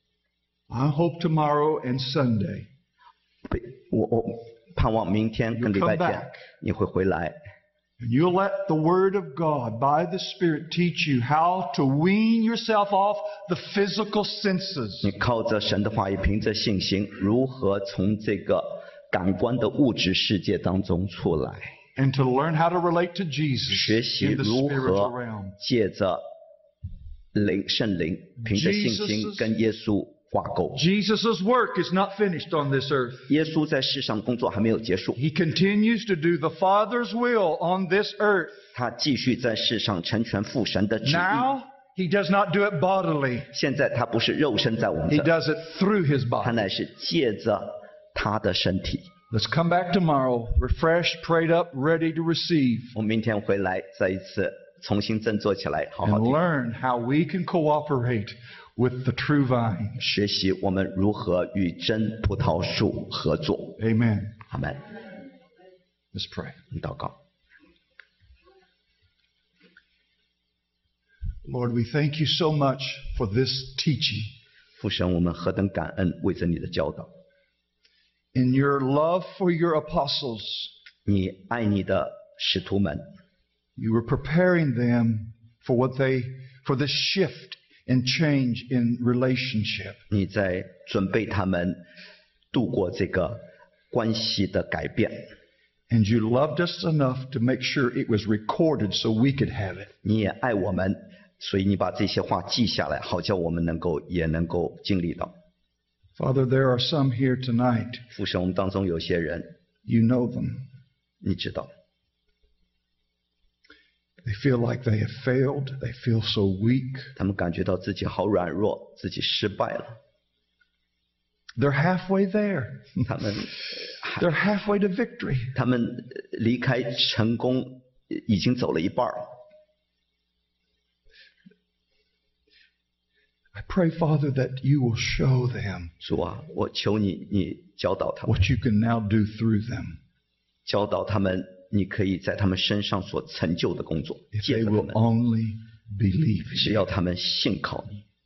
I hope tomorrow and Sunday 被我我盼望明天跟礼拜 come 天 back. 你会回来， and you'll let the Word of God by the Spirit teach you how to wean yourself off the physical senses. 你靠着神的话语，凭着信心，如何从这个感官的物质世界当中出来， and to learn how to relate to Jesus 学习 in the 如 spiritual 何 realm. 借着灵圣灵，凭着信 Jesus 心 is- 跟耶稣挂钩。 Jesus' work is not finished on this earth. 耶稣在世上工作还没有结束， He continues to do the Father's will on this earth. 他继续在世上成全父神的旨意。 Now he does not do it bodily. 现在他不是肉身在我们 He 这里， does it through his 他 body. 乃是借着他的身体。 Let's come back tomorrow, refreshed, prayed up, ready to receive. 我们明天回来再一次重新振作起来，好好 and 地 learn how we can cooperate with the true vine. 学习我们如何与真葡萄树合作。 Amen. 阿门。 Let's pray. 我们祷告， Lord, we thank you so much for this teaching. 父神，我们何等感恩，为着你的教导。 In your love for your apostles, 你爱你的使徒们， you were preparing them for what they for the shift and change in relationship. 你在准备他们度过这个关系的改变。 And you loved us enough to make sure it was recorded so we could have it. 你也爱我们，所以你把这些话记下来，好叫我们能够也能够经历到。 Father, there are some here tonight. 父神，我们当中有些人， You know them. 你知道， They feel like they have failed. They feel so weak. 他们感觉到自己好软弱，自己失败了， They're halfway there. 他们 They're halfway to victory. 他们呃离开成功呃已经走了一半儿。 I pray, Father, that you will show them 主啊，我求你，你教导他们， what you can now do through them 教导他们，你可以在他们身上所成就的工作， if 借 they 着他 will 们， only believe. 只要他们信靠你。